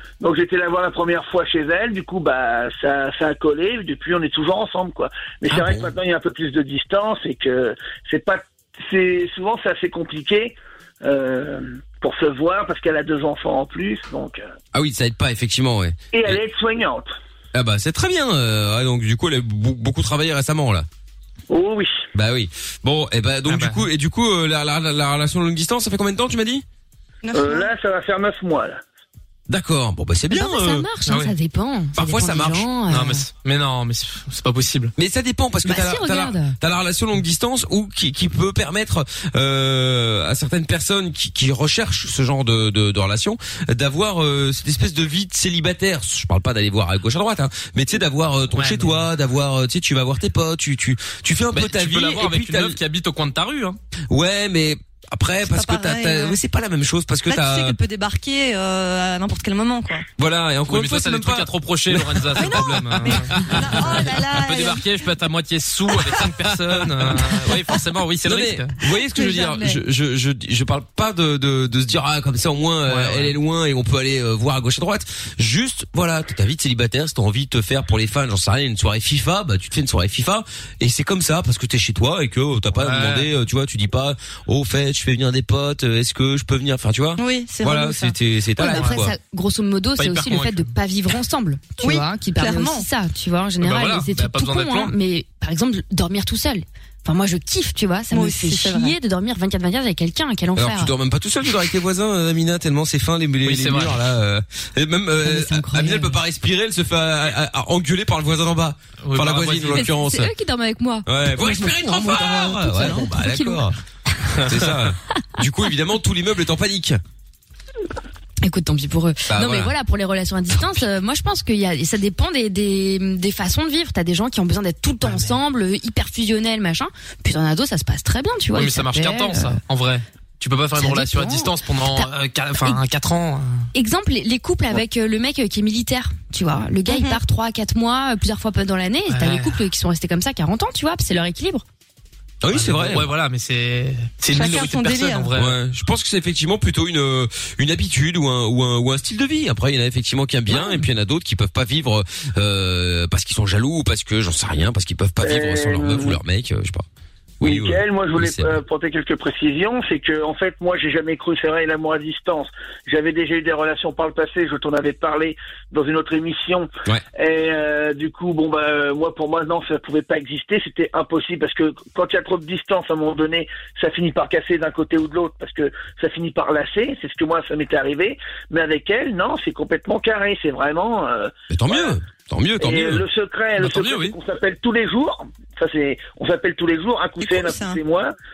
Donc j'étais la voir la première fois chez elle, du coup bah ça ça a collé, depuis on est toujours ensemble quoi. Mais Ah c'est vrai bon que maintenant il y a un peu plus de distance et que c'est pas c'est souvent c'est assez compliqué euh, pour se voir parce qu'elle a deux enfants en plus donc euh. Ah oui, ça aide pas effectivement, ouais. et elle est soignante. Ah bah c'est très bien. euh, ah, donc du coup, elle a bou- beaucoup travaillé récemment là. Oh oui. Bah oui. Bon, et bah donc Ah du bah. coup, et du coup, euh, la, la, la, la relation longue distance, ça fait combien de temps tu m'as dit Euh, là ça va faire neuf mois là. D'accord. Bon bah c'est bien. Non, mais ça euh. marche, ah hein, ouais. ça dépend. Parfois, dépend ça des marche. gens, euh. Non, mais, c'est- mais non, mais c'est c'est pas possible. Mais ça dépend parce que Bah t'as si, la- t'as la, regarde. t'as la relation longue distance ou qui, qui peut permettre euh, à certaines personnes qui, qui recherchent ce genre de, de, de relation d'avoir euh, cette espèce de vie de célibataire. Je parle pas d'aller voir à gauche à droite, hein, mais tu sais d'avoir euh, ton Ouais, chez mais- toi, d'avoir euh, tu sais tu vas voir tes potes, tu tu tu fais un Bah, peu ta tu vie peux l'avoir et avec puis une t'as- meuf qui habite au coin de ta rue. Hein. ouais mais après C'est parce pas que t'as pareil, t'as- ouais. oui, c'est pas la même chose parce que Là, tu sais t'as qu'elle peut débarquer euh, à n'importe quel moment, quoi. voilà et encore Oui, une mais fois toi, c'est t'as des même trucs pas à te reprocher, Lorenza, c'est le problème. hein. Ah, oh là là, On peut elle- débarquer, je peux être à moitié sous avec cinq personnes. euh, oui, forcément, oui, c'est le Non, mais risque. Vous voyez ce que je veux dire Jamais. je, je, je, je parle pas de, de, de se dire ah comme ça au moins euh, Ouais, ouais. elle est loin et on peut aller euh, voir à gauche à droite. Juste voilà, t'as ta vie de célibataire, si t'as envie de te faire pour les fans, j'en sais rien, une soirée FIFA, bah tu te fais une soirée FIFA et c'est comme ça parce que t'es chez toi et que euh, t'as pas Ouais. demandé, euh, tu vois, tu dis pas au fait je fais venir des potes, euh, est-ce que je peux venir, enfin tu vois. Oui, c'est Voilà, relou, ça. c'était c'est ta Ouais, mais life, après, quoi. ça, grosso modo, Pas c'est hyper aussi le fait de convaincu. pas vivre ensemble, tu Oui, vois, qui permet clairement. aussi ça, tu vois, en général, Bah voilà, et c'est bah, tout pas besoin d'être con, hein, loin. mais par exemple, dormir tout seul. Enfin, moi, je kiffe, tu vois, ça Moi me aussi, fait c'est chier vrai. de dormir 24-24 avec quelqu'un, quel enfer. Alors tu dors même pas tout seul, tu dors avec tes voisins, euh, Amina, tellement c'est fin les, les, les Oui, c'est murs vrai. là. euh. Et même Non, euh, mais c'est incroyable. Amina elle peut pas respirer, elle se fait à- à- à engueuler par le voisin d'en bas, Oui, par la par la voisine en voisine. Mais l'occurrence. c'est eux qui dorment avec moi. Ouais, vous Moi, je respirez m'en trop fous, hein, moi, fort. toute Ouais, seule, bon hein, bah tranquillou. d'accord. C'est ça. Du coup, évidemment, tout l'immeuble est en panique. Écoute, tant pis pour eux. Bah, Ah, non, voilà. mais voilà, pour les relations à distance, euh, moi, je pense que y a, ça dépend des, des, des façons de vivre. T'as des gens qui ont besoin d'être Ah, tout le temps ensemble, euh, hyper fusionnels, machin. Puis t'en as d'autres, ça se passe très bien, tu vois. Euh, Oui, mais ils ça marche qu'un s'appellent, temps, ça, en vrai. Tu peux pas faire une ça relation à dépend. distance pendant euh, qua- enfin, 4 ans. hein. Exemple, les- les couples avec euh, le mec euh, qui est militaire, tu vois. Le gars, il Mhm. part 3 à 4 mois, euh, plusieurs fois dans l'année. et T'as Ouais. les couples qui sont restés comme ça 40 ans, tu vois, puis c'est leur équilibre. Ah oui, c'est vrai. Ouais, voilà, mais c'est c'est une Chacun minorité son de personnes, délire. en vrai. Ouais, je pense que c'est effectivement plutôt une euh, une habitude ou un ou un ou un style de vie. Après, il y en a effectivement qui aiment bien et puis il y en a d'autres qui peuvent pas vivre euh, parce qu'ils sont jaloux ou parce que j'en sais rien, parce qu'ils peuvent pas vivre sans leur meuf ou leur mec, euh, je sais pas. Oui, ouais. moi je voulais Oui, c'est euh, porter quelques précisions, c'est que en fait moi j'ai jamais cru faire l'amour à distance. J'avais déjà eu des relations par le passé, je t'en avais parlé dans une autre émission. Ouais. Et euh, du coup bon bah euh, moi pour moi non ça pouvait pas exister, c'était impossible parce que quand il y a trop de distance à un moment donné, ça finit par casser d'un côté ou de l'autre parce que ça finit par lasser. C'est ce que moi ça m'était arrivé, mais avec elle non c'est complètement carré, c'est vraiment. euh, Mais tant Voilà. mieux, tant mieux, tant et mieux. le secret, Bah, le tant secret, mieux, oui. c'est qu'on s'appelle tous les jours. Ça, c'est, on s'appelle tous les jours. Un coup C'est c'est cool, elle, un ça. coup c'est moi.